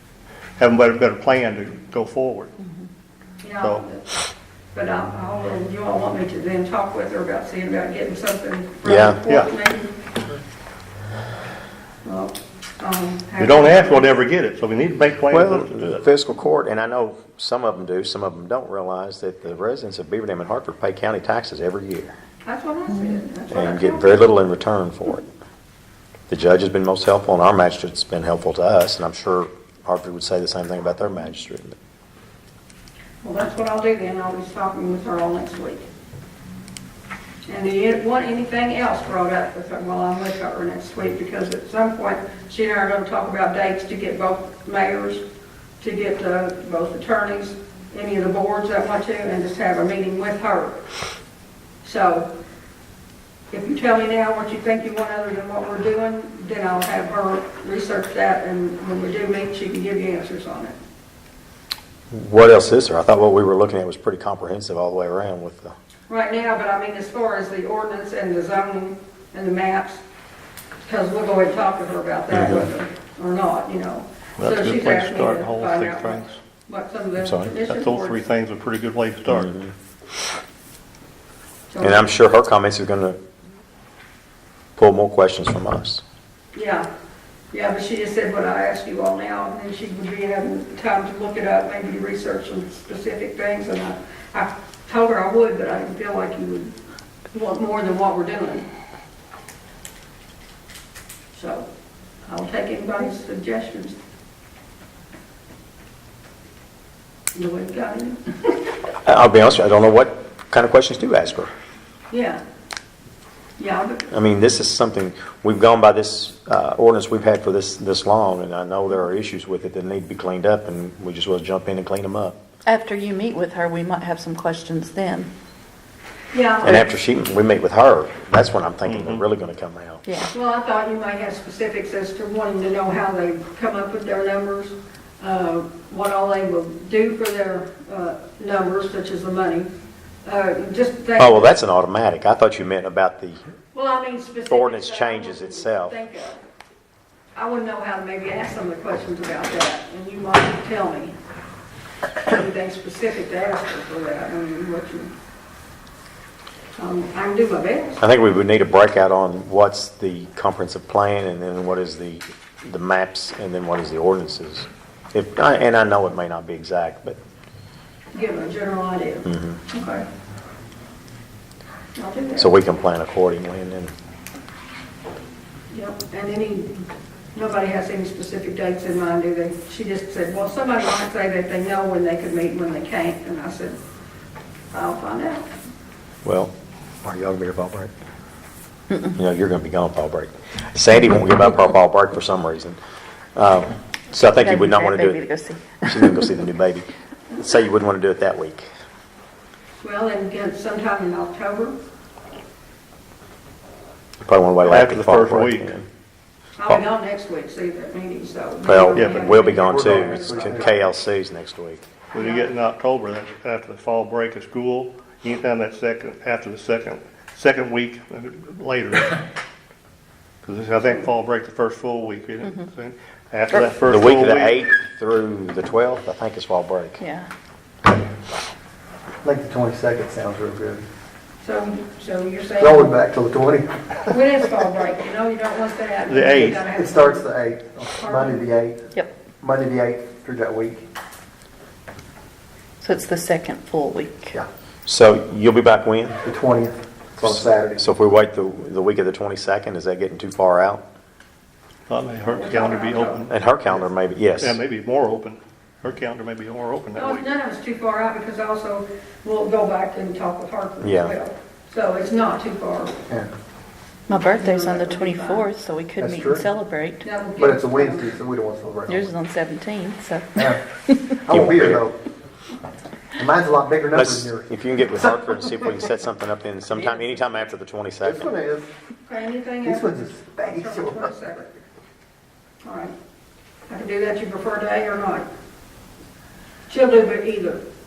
have a better, better plan to go forward. Yeah, but I'll, I'll- and you all want me to then talk with her about seeing about getting something from Yeah. the Yeah. court maybe? Well, um. If you don't ask, we'll never get it, so we need to make Well, plans to do the that. fiscal court, and I know some of them do, some of them don't realize that the residents of Beaverdam and Hartford pay county taxes every year That's what I said. That's what I and get told very her. little in return for it. The judge has been most helpful, and our magistrate's been helpful to us, and I'm sure Hartford would say the same thing about their magistrate. Well, that's what I'll do then. I'll be talking with her all next week. And do you want anything else brought up with her while I'm with her next week? Because at some point, she and I are gonna talk about dates to get both mayors, to get uh, both attorneys, any of the boards that want to, and just have a meeting with her. So if you tell me now what you think you want other than what we're doing, then I'll have her research that, and when we do meet, she can give you answers on it. What else is there? I thought what we were looking at was pretty comprehensive all the way around with the, right now, but I mean, as far as the ordinance and the zoning and the maps, because we'll go and talk to her about that, whether or not, you know. Well, That's So a good she's place asked to me start the whole find three out things. What some of I'm the sorry? commission That's all three boards. things, a pretty good way to start. Mm-hmm. and I'm sure her comments are gonna pull more questions from us. Yeah, yeah, but she just said what I asked you all now, and then she would be having time to look it up, maybe research some specific things, and I, I told her I would, but I didn't feel like you would want more than what we're doing. So, I'll take anybody's suggestions. Nobody got any? I- I'll be honest, with you, I don't know what kind of questions to ask her. Yeah. Yeah, but I mean, this is something, we've gone by this uh, ordinance we've had for this, this long, and I know there are issues with it that need to be cleaned up, and we just want to jump in and clean them up. After you meet with her, we might have some questions then. yeah. And after she, we meet with her, that's when I'm thinking they're really going to come out. Yeah. Well, I thought you might have specifics as to wanting to know how they come up with their numbers, uh, what all they will do for their uh, numbers, such as the money, uh, just things. Oh, well, that's an automatic. I thought you meant about the, Well, I mean specifics. Ordinance that I changes wouldn't itself. think of. I wouldn't know how to maybe ask some of the questions about that, and you might tell me anything specific to ask her for that, I mean, what you, um, I can do my best. I think we would need a breakout on what's the comprehensive plan, and then what is the, the maps, and then what is the ordinances. If, I- and I know it may not be exact, but give a general idea. Okay. I'll do that. Mm-hmm. so we can plan accordingly, and then, Yep, and any, nobody has any specific dates in mind, do they? She just said, well, somebody might say that they know when they could meet, and when they can't, and I said, I'll find out. well, are y'all going to be here fall break? You know, you're going to be gone fall break. Sandy won't give up her fall break for some reason. Um, So I think you would not want to do Baby to go it. see. She's going to go see the new baby. Say you wouldn't want to do it that week. Well, and again, sometime in October, You Probably want to wait After after the the fall first break. week. then. I'll be gone next week, see that meeting, so. Well, Yeah, but we'll be gone We're too. gone It's KLC's next week. When you get in October, that's after the fall break of school, anytime that second, after the second, second week later. Because I think fall break the first full week, isn't it? So After that The first week full of the week. 8th through the 12th, I think is fall break. Yeah. I think the 22nd sounds real good. So, so you're saying. Roll it back till the 20th. When is fall break? You know, you don't want that. The eighth. It starts the 8th, Monday the 8th, Yep. Monday the 8th through that week. So it's the second full week. Yeah, So you'll be back when? the 20th, it's on Saturday. So if we wait the, the week of the 22nd, is that getting too far out? Thought maybe her calendar be open. And her calendar maybe, yes. Yeah, maybe more open. Her calendar may be more open that No, week. none of it's too far out because also we'll go back and talk with Harper as Yeah. well. So it's not too far. Yeah. My birthday's on the 24th, so we could That's meet true. and celebrate. That will But give- it's a Wednesday, so we don't want to celebrate. Yours is on 17th, so. Yeah. I won't be here though. Mine's a lot bigger number Let's, than yours. if you can get with Hartford and see if we can set something up in sometime, anytime after the This one 22nd. is, Okay, Anything this else? one's a spatial. All right. I can do that. You prefer day or night? She'll do it either.